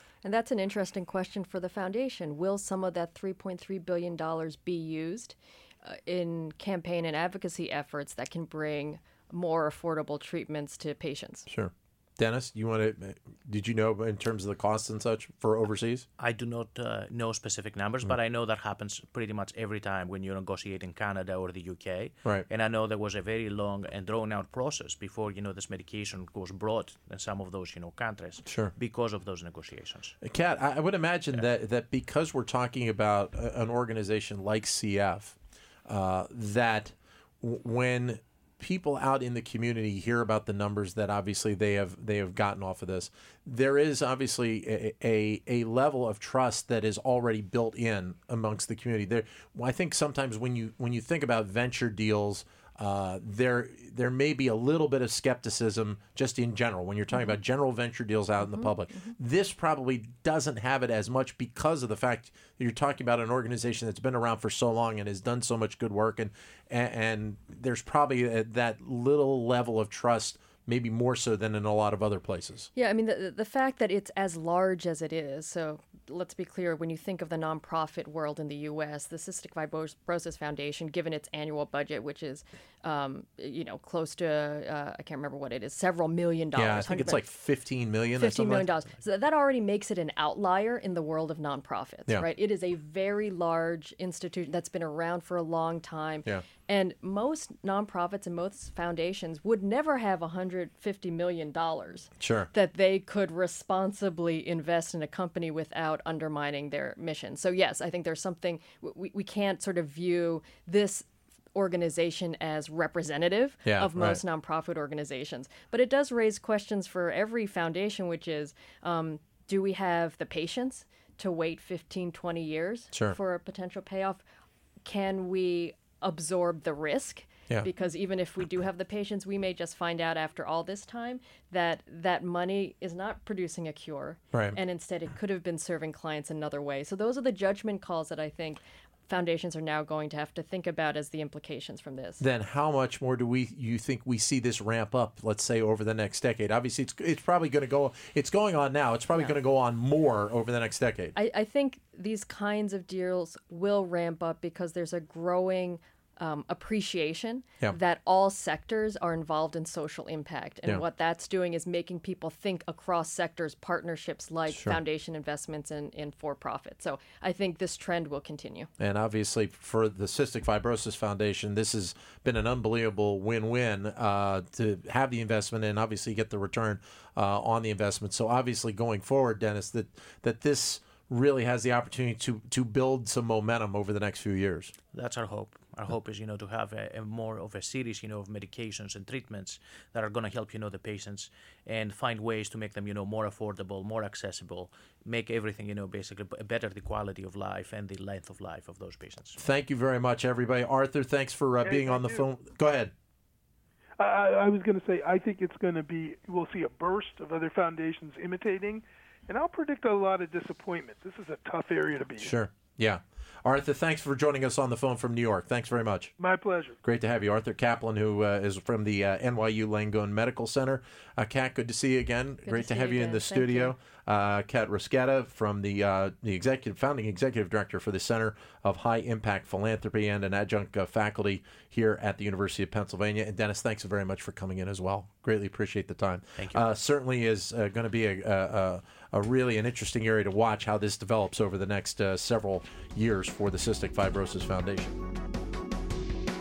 And that's an interesting question for the foundation. Will some of that $3.3 billion be used uh, in campaign and advocacy efforts that can bring more affordable treatments to patients? Sure. Dennis, you want to? Did you know in terms of the costs and such for overseas? I do not uh, know specific numbers, but I know that happens pretty much every time when you negotiate in Canada or the UK. Right. And I know there was a very long and drawn out process before you know this medication was brought in some of those you know countries. Sure. Because of those negotiations. Kat, I would imagine that that because we're talking about an organization like CF, uh, that when people out in the community hear about the numbers that obviously they have they have gotten off of this, there is obviously a a, a level of trust that is already built in amongst the community. There, I think sometimes when you when you think about venture deals. Uh, there, there may be a little bit of skepticism just in general when you're talking about general venture deals out in the mm-hmm. public. Mm-hmm. This probably doesn't have it as much because of the fact that you're talking about an organization that's been around for so long and has done so much good work, and and, and there's probably a, that little level of trust, maybe more so than in a lot of other places. Yeah, I mean, the, the fact that it's as large as it is, so let's be clear, when you think of the nonprofit world in the U.S., the Cystic Fibrosis Foundation, given its annual budget, which is, um, you know, close to, uh, I can't remember what it is, several million dollars. Yeah, I think it's like 15 million. or Fifteen something million dollars. So that already makes it an outlier in the world of nonprofits, Yeah. right? It is a very large institution that's been around for a long time. Yeah. And most nonprofits and most foundations would never have $150 million Sure. that they could responsibly invest in a company without undermining their mission. So, yes, I think there's something, we, we can't sort of view this organization as representative Yeah, of most right. nonprofit organizations. But it does raise questions for every foundation, which is um, do we have the patience to wait 15, 20 years Sure. for a potential payoff? Can we absorb the risk? Yeah. Because even if we do have the patients we may just find out after all this time that that money is not producing a cure. Right. And instead, it could have been serving clients another way. So those are the judgment calls that I think foundations are now going to have to think about as the implications from this. then how much more do we you think we see this ramp up let's say over the next decade? Obviously it's it's probably going to go it's going on now. It's probably going to go on more over the next decade. I, I think these kinds of deals will ramp up because there's a growing um, appreciation Yeah. that all sectors are involved in social impact. And Yeah. what that's doing is making people think across sectors, partnerships like foundation investments and, and for profit. So I think this trend will continue. and obviously for the cystic fibrosis foundation this has been an unbelievable win-win uh, to have the investment and obviously get the return uh, on the investment so obviously going forward dennis that that this really has the opportunity to to build some momentum over the next few years That's our hope. Our hope is, you know, to have a, a more of a series, you know, of medications and treatments that are going to help, you know, the patients and find ways to make them, you know, more affordable, more accessible, make everything, you know, basically better the quality of life and the length of life of those patients. thank you very much everybody arthur thanks for uh, being on the phone go ahead I, I was going to say, I think it's going to be, we'll see a burst of other foundations imitating, and I'll predict a lot of disappointment. This is a tough area to be in. sure yeah arthur thanks for joining us on the phone from new york thanks very much My pleasure. Great to have you, Arthur Caplan, who uh, is from the uh, NYU Langone Medical Center. Uh, Kat, good to see you again. Great to, to have you you in the Thank studio. Uh, Kat Rosqueta from the uh, the executive founding executive director for the Center of High Impact Philanthropy and an adjunct uh, faculty here at the University of Pennsylvania. And Dennis, thanks very much for coming in as well. Greatly appreciate the time. Thank you. Uh, certainly is uh, going to be a, a, a, a really an interesting area to watch how this develops over the next uh, several years for the Cystic Fibrosis Foundation.